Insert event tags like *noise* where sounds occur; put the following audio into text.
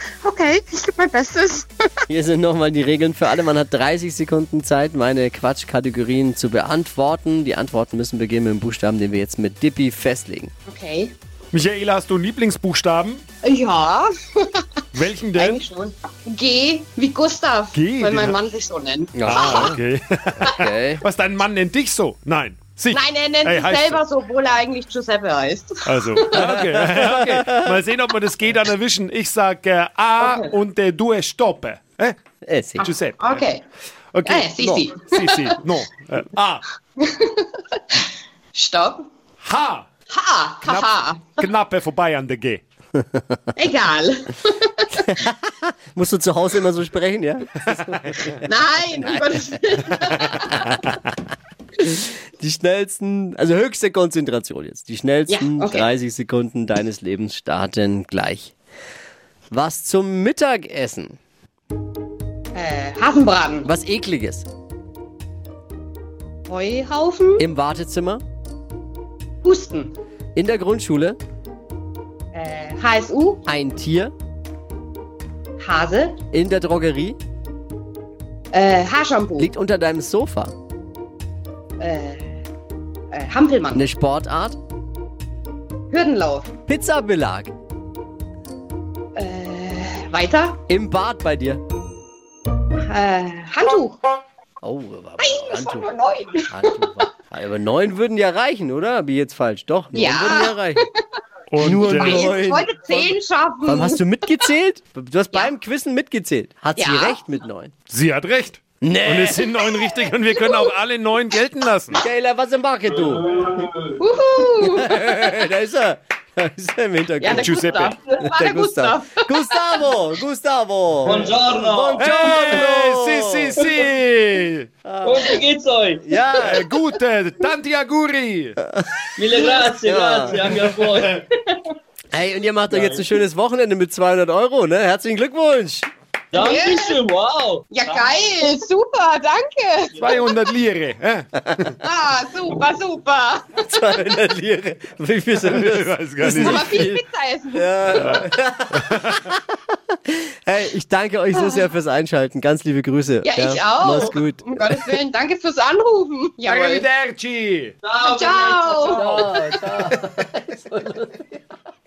Okay, ich gebe mein Bestes. Hier sind nochmal die Regeln für alle. Man hat 30 Sekunden Zeit, meine Quatschkategorien zu beantworten. Die Antworten müssen beginnen mit dem Buchstaben, den wir jetzt mit Dippy festlegen. Okay. Michaela, hast du einen Lieblingsbuchstaben? Ja, Welchen denn? eigentlich schon. G wie Gustav, G, weil mein den- Mann sich so nennt. Ja, Ah, Okay. okay. Was dein Mann nennt dich so? Nein. Sie. Nein, er nennt Ey, sich heißt selber so, obwohl er eigentlich Giuseppe heißt. so. Also, okay. *laughs* okay. Mal sehen, ob wir das G dann erwischen. Ich sage äh, A Okay. und äh, du es stoppe. Äh? Äh, sie- Giuseppe. Okay. Okay. Ah, ja, si, no. si. Si, si. No. Äh, A. Stopp. H. Ha, haha. Knappe vorbei an der G. Egal. Musst du zu Hause immer so sprechen, ja? Nein, um Gottes Willen. Die schnellsten, also höchste Konzentration jetzt. Die schnellsten Ja, okay. 30 Sekunden deines Lebens starten gleich. Was zum Mittagessen? äh, Hafenbraten. Was ekliges? Heuhaufen. Im Wartezimmer? Husten. In der Grundschule? Äh, HSU. Ein Tier? Hase. In der Drogerie? Äh, Haarshampoo. Liegt unter deinem Sofa? Äh, äh, Hampelmann. Eine Sportart? Hürdenlauf. Pizzabelag? Äh, weiter. Im Bad bei dir? Äh, Handtuch. Oh, war Das war nur Handtuch. neun. Handtuch war- Ah, Aber neun würden ja reichen, oder? Hab ich jetzt falsch? Doch, neun Ja. würden ja reichen. Und, Nur äh, Neun. Ich wollte zehn schaffen. Warum hast du mitgezählt? Du hast beim Quizzen mitgezählt. Hat sie Ja. recht mit neun? sie hat recht. Nee. *laughs* Und es sind neun richtig und wir können auch alle neun gelten lassen. Taylor, was im Market, du? Uhu. Hey, *laughs* da ist er. Da ist er im Ja, Hintergrund. der Giuseppe. Gustav. Das war der Gustav. Gustavo, Gustavo. Buongiorno. Hey, si, si, si. Und wie geht's euch? Ja, Äh, Gute. Tanti auguri. Mille grazie, Ja. grazie, haben wir Erfolg. hey, und ihr macht doch jetzt ein schönes Wochenende mit 200 Euro, ne? Herzlichen Glückwunsch. Dankeschön, wow. Ja, geil. Super, danke. 200 Lire. Äh? Ah, super, super. 200 Lire. Wie viel sind Ich das? weiß gar Aber nicht. viel Pizza essen. *laughs* Hey, ich danke euch so sehr fürs Einschalten. Ganz liebe Grüße. Ja, ich auch. Mach's gut. Um Gottes Willen, danke fürs Anrufen. Jawohl. Arrivederci. Ciao. Ciao.